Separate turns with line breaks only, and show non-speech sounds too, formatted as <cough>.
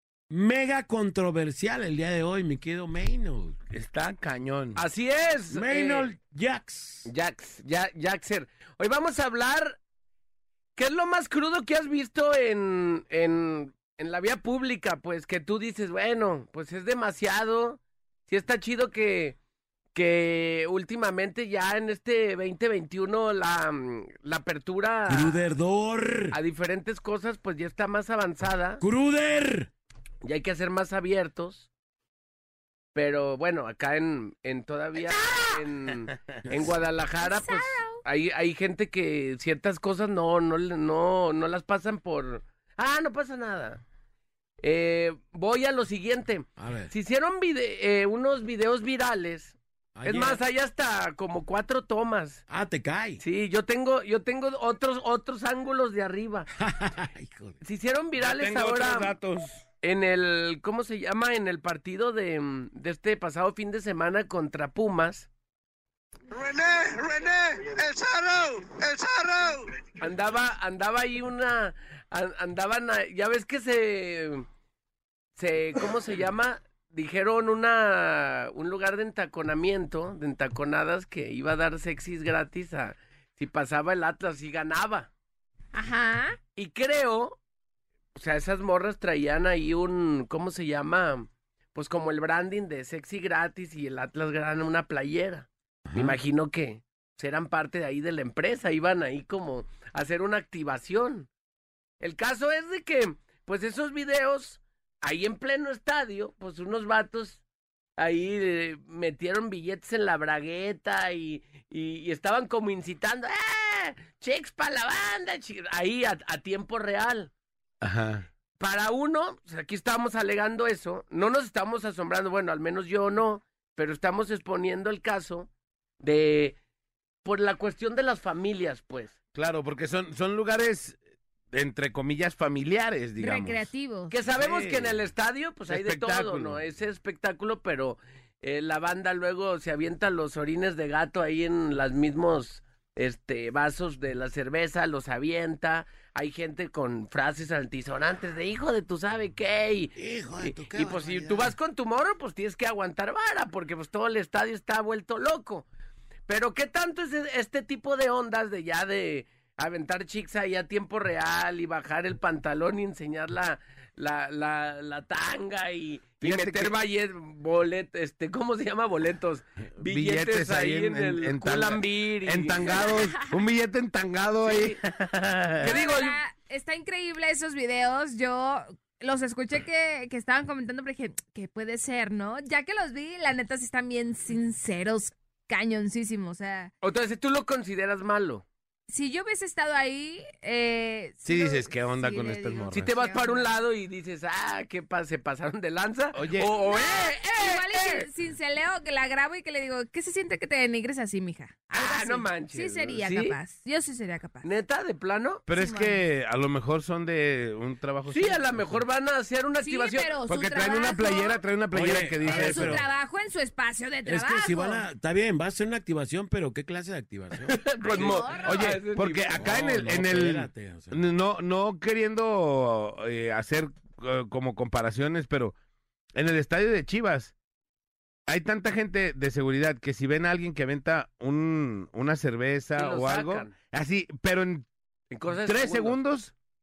mega controversial el día de hoy, mi querido Maynard.
Está cañón.
Así es.
Maynard
eh,
Jax.
Jax, ya, Jaxer. Hoy vamos a hablar. ¿Qué es lo más crudo que has visto en, en, en la vía pública? Pues que tú dices, bueno, pues es demasiado. Sí está chido que, que últimamente ya en este 2021 la, la apertura
Cruderdor.
a diferentes cosas pues ya está más avanzada.
Cruder.
y hay que ser más abiertos. Pero bueno, acá en, en todavía en, <laughs> en Guadalajara, pues hay, hay gente que ciertas cosas no, no, no, no las pasan por. Ah, no pasa nada. Eh, voy a lo siguiente.
A ver.
Se hicieron vide- eh, unos videos virales.
Ayer-
Es más, hay hasta como cuatro tomas.
Ah, te cae.
Sí, yo tengo, yo tengo otros, otros ángulos de arriba. <laughs>
Hijo de-
Se hicieron virales
Tengo otros
ahora
datos.
en el, ¿cómo se llama? En el partido de, de este pasado fin de semana contra Pumas.
René, René, el zarro, el zarro.
Andaba, andaba ahí una, an- andaban, ya ves que se, se, ¿cómo se llama? Dijeron una, un lugar de entaconamiento, de entaconadas que iba a dar sexys gratis a, si pasaba el Atlas y ganaba.
Ajá.
Y creo, o sea, esas morras traían ahí un, ¿cómo se llama? Pues como el branding de sexy gratis y el Atlas gana una playera. Me imagino que eran parte de ahí de la empresa, iban ahí como a hacer una activación. El caso es de que, pues esos videos, ahí en pleno estadio, pues unos vatos ahí eh, metieron billetes en la bragueta y, y, y estaban como incitando, ¡eh! ¡Chicks para la banda! chi-". Ahí a, a tiempo real.
Ajá.
Para uno, pues, aquí estamos alegando eso, no nos estamos asombrando, bueno, al menos yo no, pero estamos exponiendo el caso de, por la cuestión de las familias, pues.
Claro, porque son, son lugares, entre comillas, familiares, digamos.
Recreativo.
Que sabemos
Sí.
que en el estadio, pues hay de todo. ¿no? Ese espectáculo, pero eh, la banda luego se avienta los orines de gato ahí en los mismos este, vasos de la cerveza, los avienta. Hay gente con frases altisonantes de hijo de tú sabe qué. Y,
Hijo de
y,
tu
y, pues si tú vas con tu morro, pues tienes que aguantar vara, porque pues todo el estadio está vuelto loco. Pero ¿qué tanto es este tipo de ondas de ya de aventar chicks ahí a tiempo real y bajar el pantalón y enseñar la, la, la, la tanga y, y meter
que-
boletos, bolet, este, ¿cómo se llama? Boletos. <laughs> Billetes,
Billetes ahí
en,
en-
el
en tanga-
culambir y-
Entangados, <laughs> un billete entangado ahí. <laughs>
¿Qué digo?
Está, está increíble esos videos. Yo los escuché que, que estaban comentando, pero dije, ¿qué puede ser, no? Ya que los vi, la neta sí están bien sinceros, cañoncísimos. O sea,
Entonces, ¿tú lo consideras malo?
Si yo hubiese estado ahí, eh,
Sí dices, ¿qué onda
sí
con estas morras?
Si te vas
¿qué
para un lado y dices, ah, ¿qué pasa? ¿Se pasaron de lanza?
Oye.
O, o,
No,
eh, eh,
Igual
eh.
sin- sinceleo que la grabo y que le digo, ¿qué se siente que te denigres así, mija? Algo
Ah,
así.
no manches,
Sí sería
¿sí?
capaz. Yo sí sería capaz.
¿Neta? ¿De plano?
Pero es que a lo mejor son de un trabajo.
Sí, a lo mejor van a hacer una
Sí,
activación.
pero su
Porque traen una playera, traen una playera
Oye,
que dice.
Pero su
pero-
trabajo en su espacio de
Es
trabajo.
que si van a. Está bien, va a ser una activación, pero ¿qué clase de activación? <laughs>
Pues.
Oye,
ese
porque
nivel.
acá en el,
no,
en el
espérate, o sea.
no, no queriendo eh, hacer eh, como comparaciones, pero en el estadio de Chivas hay tanta gente de seguridad que si ven a alguien que venta un, una cerveza o algo, así, pero en
En
tres segundos